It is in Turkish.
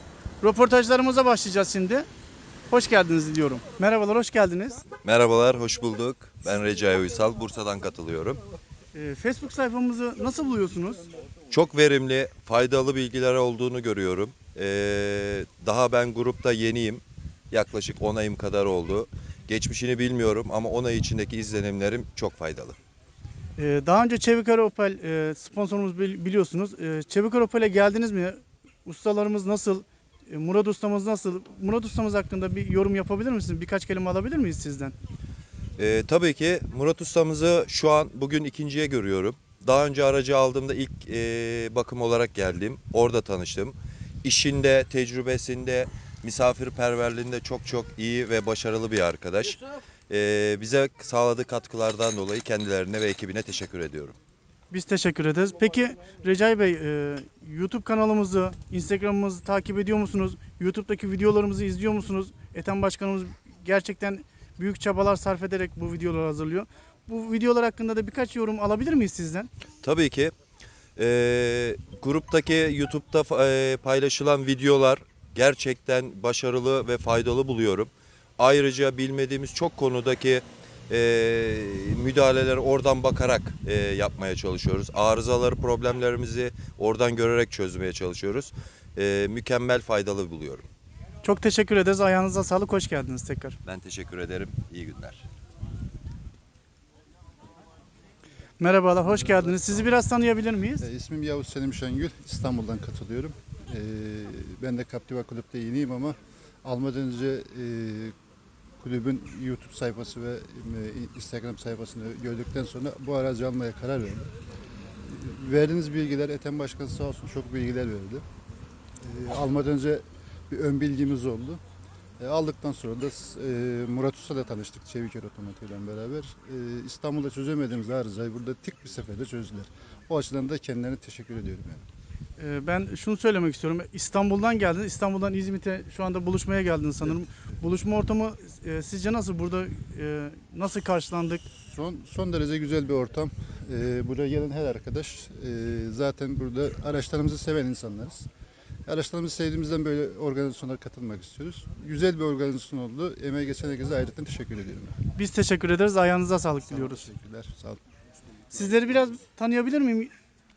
Röportajlarımıza başlayacağız şimdi. Hoş geldiniz diyorum. Merhabalar, hoş geldiniz. Merhabalar, hoş bulduk. Ben Recai Uysal, Bursa'dan katılıyorum. E, Facebook sayfamızı nasıl buluyorsunuz? Çok verimli, faydalı bilgiler olduğunu görüyorum. Ee, daha ben grupta yeniyim. Yaklaşık 10 ayım kadar oldu. Geçmişini bilmiyorum ama 10 ay içindeki izlenimlerim çok faydalı. E, daha önce Çevik Opel e, sponsorumuz bil- biliyorsunuz. E, Çevik Opel'e geldiniz mi? Ustalarımız nasıl? E, Murat ustamız nasıl? Murat ustamız hakkında bir yorum yapabilir misiniz? Birkaç kelime alabilir miyiz sizden? Ee, tabii ki Murat Ustamızı şu an bugün ikinciye görüyorum. Daha önce aracı aldığımda ilk e, bakım olarak geldim. Orada tanıştım. İşinde, tecrübesinde, misafirperverliğinde çok çok iyi ve başarılı bir arkadaş. Ee, bize sağladığı katkılardan dolayı kendilerine ve ekibine teşekkür ediyorum. Biz teşekkür ederiz. Peki Recai Bey, e, YouTube kanalımızı, Instagram'ımızı takip ediyor musunuz? YouTube'daki videolarımızı izliyor musunuz? Ethem Başkanımız gerçekten büyük çabalar sarf ederek bu videoları hazırlıyor. Bu videolar hakkında da birkaç yorum alabilir miyiz sizden? Tabii ki. Ee, gruptaki YouTube'da e, paylaşılan videolar gerçekten başarılı ve faydalı buluyorum. Ayrıca bilmediğimiz çok konudaki e, müdahaleleri oradan bakarak e, yapmaya çalışıyoruz. Arızaları, problemlerimizi oradan görerek çözmeye çalışıyoruz. E, mükemmel faydalı buluyorum. Çok teşekkür ederiz. Ayağınıza sağlık. Hoş geldiniz tekrar. Ben teşekkür ederim. İyi günler. Merhabalar, hoş geldiniz. Sizi biraz tanıyabilir miyiz? E, İsmim Yavuz Selim Şengül. İstanbul'dan katılıyorum. E, ben de Captiva Kulüp'te yeniyim ama almadan önce e, kulübün YouTube sayfası ve e, Instagram sayfasını gördükten sonra bu aracı almaya karar verdim. Verdiğiniz bilgiler, Ethem Başkan sağ olsun çok bilgiler verdi. E, almadan önce bir ön bilgimiz oldu. E, aldıktan sonra da e, Murat Usta'yla tanıştık Çeviker Otomotiv ile beraber. İstanbul'da çözemediğimiz arızayı burada tek bir seferde çözdüler. O açıdan da kendilerine teşekkür ediyorum yani. Ee, Ben şunu söylemek istiyorum. İstanbul'dan geldiniz. İstanbul'dan İzmit'e şu anda buluşmaya geldiniz sanırım. Buluşma ortamı e, sizce nasıl? Burada e, nasıl karşılandık? Son son derece güzel bir ortam. E, buraya gelen her arkadaş e, zaten burada araçlarımızı seven insanlarız. Araçlarımızı sevdiğimizden böyle organizasyonlara katılmak istiyoruz. Güzel bir organizasyon oldu. Emeği geçen herkese ayrıca teşekkür ediyorum. Biz teşekkür ederiz. Ayağınıza sağlık diliyoruz. Teşekkürler. Sağ olun. Sizleri biraz tanıyabilir miyim?